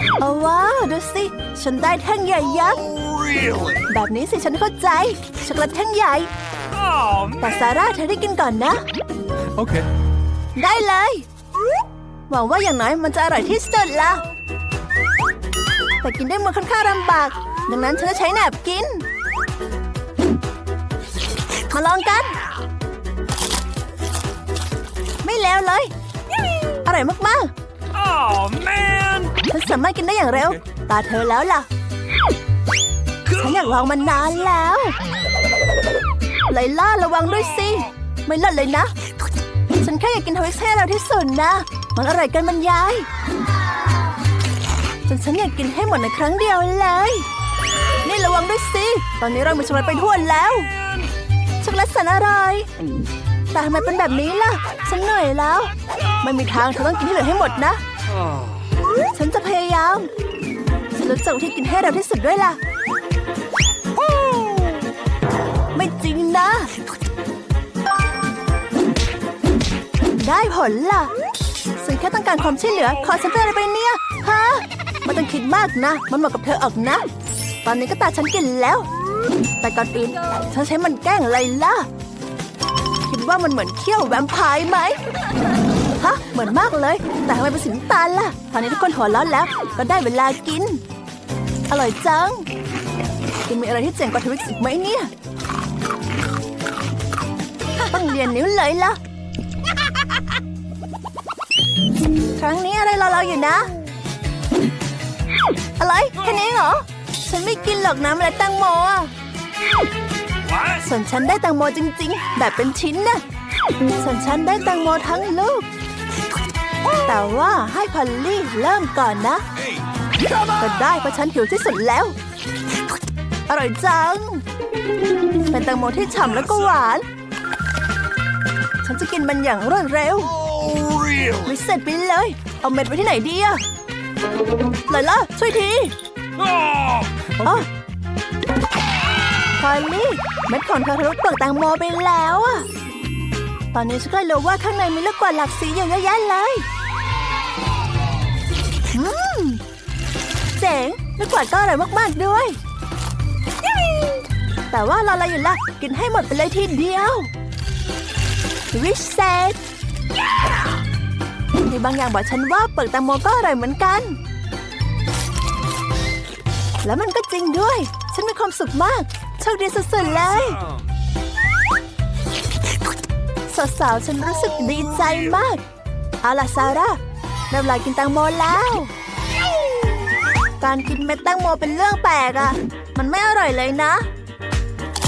เอาว้าวดูสิ ฉันได้แท่งใหญ่ยักษ์ Really? แบบนี้สิฉันเข้าใจ ช็อกโกแลตแท่งใหญ่ Oh, แต่ซาร่าเธอได้กินก่อนนะ Okay. ได้เลย หวังว่าอย่างน้อยมันจะอร่อยที่สุดละแต่กินด้วยมือค่อนข้างลำบาก ดังนั้นฉันจะใช้แหนบกิน มาลองกัน ไม่แล้วเลย อร่อยมาก Oh, man! ๆฉันสามารถกินได้อย่างเร็ว ตาเธอแล้วล่ะ ฉันอยากลองมันนานแล้วไลล่าระวังด้วยสิ ไม่เลิศเลยนะ ฉันแค่อยากกินทวิสให้เราที่สุดนะ มันอร่อยเกินบรรยายจนฉันอยากกินให้หมดในครั้งเดียวเลย นี่ระวังด้วยสิ ตอนนี้เรามีช็อกโกแลตไปทั่วแล้ว ช็อกโกแลตแสนอร่อย แต่ทำไมเป็นแบบนี้ล่ะ ฉันเหนื่อยแล้วไม่มีทางเธอต้องกินให้เหลือให้หมดนะ ฉันจะพยายาม ฉันรู้จักวิธีกินให้เร็วที่สุดด้วยล่ะ ไม่จริงนะ ได้ผลล่ะฉันแค่ต้องการความช่วยเหลือ ขอฉันเป็นอะไรไปเนี่ย ฮะไม่ต้องคิดมากนะ มันเหมาะกับเธอออกนะ ตอนนี้ก็ตาฉันกินแล้ว แต่ก่อนอื่นฉันใช้มันแกล้งอะไรล่ะ ว่ามันเหมือนเขี้ยวแวมไพร์ไหมฮะเหมือนมากเลย แต่ทำไมเป็นสีน้ำตาลล่ะ ตอนนี้ทุกคนหัวเราะแล้ว ก็ได้เวลากิน อร่อยจังจะมีอะไรที่เจ๋งกว่าทวิกอีกไหมเนี่ย ต้องเรียนนิ้วเลยล่ะ ครั้งนี้อะไรรอเราอยู่นะ อะไรแค่นี้เหรอ ฉันไม่กินหรอกนะเมล็ดแตงโมอะ ส่วนฉันได้แตงโมจริง ๆ แบบเป็นชิ้นนะส่วนฉันได้แตงโมทั้งลูก แต่ว่าให้พอลลี่เริ่มก่อนนะ Hey! ก็ได้เพราะฉันหิวที่สุดแล้ว อร่อยจัง เป็นแตงโมที่ฉ่ำแล้วก็หวาน ฉันจะกินมันอย่างรวดเร็ว Oh, real. ไม่เสร็จไปเลย เอาเม็ดไว้ที่ไหนดีอะไลล่ะช่วยที Oh, อ๋อพ อลลี่เม็ดของเธอทะลุเปลือกแตงโมไปแล้วอะตอนนี้ฉันก็รู้ว่าข้างในมีลูกกวาดหลากสีอยู่เยอะแยะเลยอืมเจ๋งลูกกวาดก็อร่อยมากๆด้วย แต่ว่าเราอะไรอยู่ล่ะกินให้หมดไปเลยทีเดียว วิเศษมีบางอย่างบอกฉันว่าเปลือกแตงโมก็อร่อยเหมือนกัน แล้วมันก็จริงด้วย ฉันมีความสุขมาก ชคดีสุดๆเลย สาวๆฉันรู้สึกดีใจมาก เอาล่ะซาร่าได้เวลากินแตงโมแล้ว การกินเม็ดแตงโมเป็นเรื่องแปลกอะมันไม่อร่อยเลยนะ